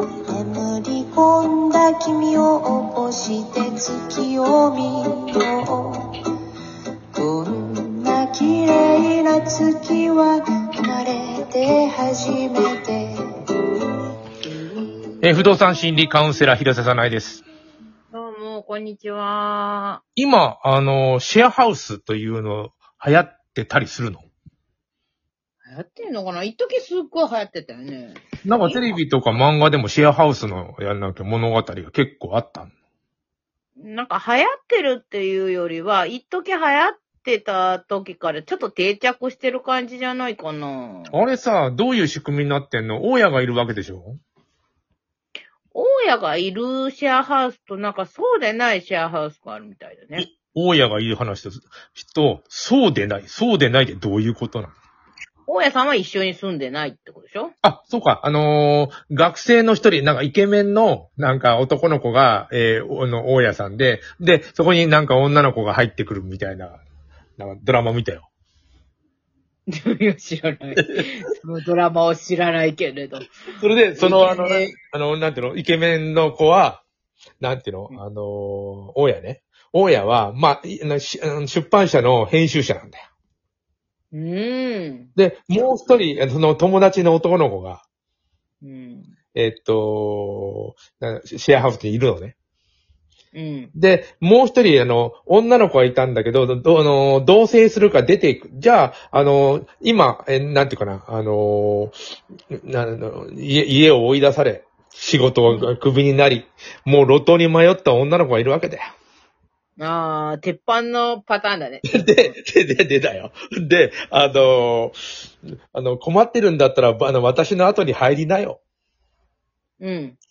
り込んだ君を起こして月を見ようこんな綺麗な月は慣れて初めてえー不動産心理カウンセラー、平瀬さないです。どうも、こんにちは。今、あのー、シェアハウスというの流行ってたりするの流行ってんのかな一時すっごい流行ってたよね。なんかテレビとか漫画でもシェアハウスのやんなきゃ物語が結構あったのなんか流行ってるっていうよりは、一時流行ってた時からちょっと定着してる感じじゃないかな。あれさ、どういう仕組みになってんの大家がいるわけでしょ大家がいるシェアハウスとなんかそうでないシェアハウスがあるみたいだね。大家がいる話と、人、そうでない、そうでないってどういうことなの大家さんは一緒に住んでないってことでしょあ、そうか、あのー学生の一人、なんかイケメンの、なんか男の子が、えーおあの、大家さんで、で、そこになんか女の子が入ってくるみたいな、なんかドラマ見たよ。いや、知ら ない。そのドラマを知らないけれど。それで、そイの、ケあの、メンねあの、なんていうの、イケメンの子は、なんていうのう、んあのー、大家ね。大家は、まあいあの、しあの出版社の編集者なんだよ。うーん。で、もう一人、あのその友達の男の子が、うん。えっと、なシェアハウスにいるのね。うん。で、もう一人、あの、女の子がいたんだけど、どどあの同棲するか出ていく。じゃあ、あの、今、えなんていうかな、あの、なあの家家を追い出され、仕事がクビになり、もう路頭に迷った女の子がいるわけだよ。あー、鉄板のパターン だね。で、で、で、でだよ。で、あの、あの、困ってるんだったら、あの、私の後に入りなよ。うん。